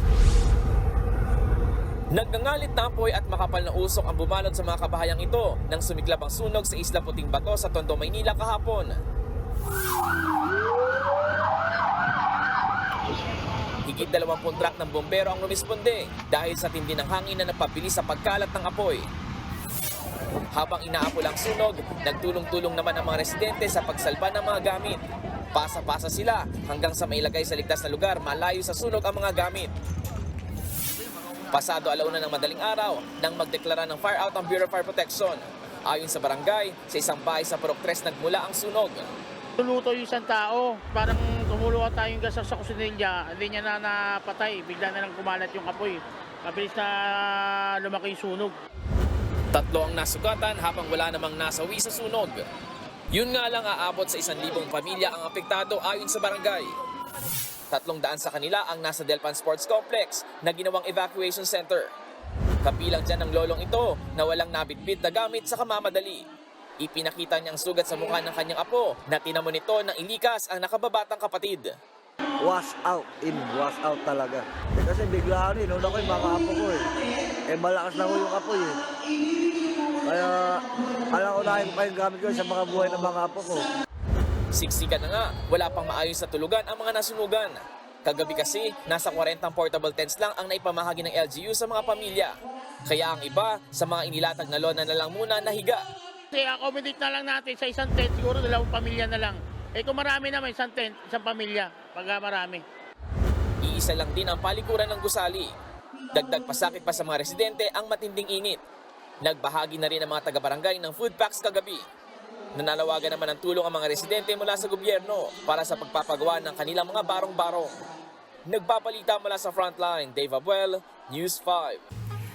Nagngangalit na apoy at makapal na usok ang bumalot sa mga kabahayang ito nang sumiklab ang sunog sa Isla Puting Bato sa Tondo, Maynila kahapon. Higit 20 truck ng bombero ang lumisponde dahil sa tindi ng hangin na napabilis sa pagkalat ng apoy. Habang inaapol ang sunog, nagtulong-tulong naman ang mga residente sa pagsalba ng mga gamit. Pasa-pasa sila hanggang sa mailagay sa ligtas na lugar malayo sa sunog ang mga gamit. Pasado alauna ng madaling araw nang magdeklara ng fire out ang Bureau of Fire Protection. Ayon sa barangay, sa isang bahay sa Purok 3 nagmula ang sunog. Tuluto yung isang tao, parang tumuluwa tayong gas sa kusinilya, hindi niya na napatay, bigla na lang kumalat yung apoy. Mabilis na lumaki yung sunog. Tatlo ang nasugatan habang wala namang nasawi sa sunog. Yun nga lang aabot sa isang libong pamilya ang apektado ayon sa barangay. Tatlong daan sa kanila ang nasa Delpan Sports Complex na ginawang evacuation center. Kabilang dyan ang lolong ito na walang nabitbit na gamit sa kamamadali. Ipinakita niyang sugat sa mukha ng kanyang apo na tinamo nito ng ilikas ang nakababatang kapatid. wash out, in wash out talaga. Eh, kasi biglaan eh, nuna ko yung mga apo ko eh. Eh malakas na ko yung apoy eh. Kaya alam ko na yung gamit ko sa mga buhay ng mga apo ko. Siksikan na nga, wala pang maayos na tulugan ang mga nasunugan. Kagabi kasi, nasa 40 portable tents lang ang naipamahagi ng LGU sa mga pamilya. Kaya ang iba, sa mga inilatag na lona na lang muna nahiga. Kasi accommodate na lang natin sa isang tent, siguro dalawang pamilya na lang. Eh kung marami naman, isang tent, isang pamilya, pag marami. Iisa lang din ang palikuran ng gusali. Dagdag pasakit pa sa mga residente ang matinding init. Nagbahagi na rin ang mga taga-barangay ng food packs kagabi. Nanalawagan naman ng tulong ang mga residente mula sa gobyerno para sa pagpapagawa ng kanilang mga barong-barong. Nagpapalita mula sa frontline, Dave Abuel, News 5.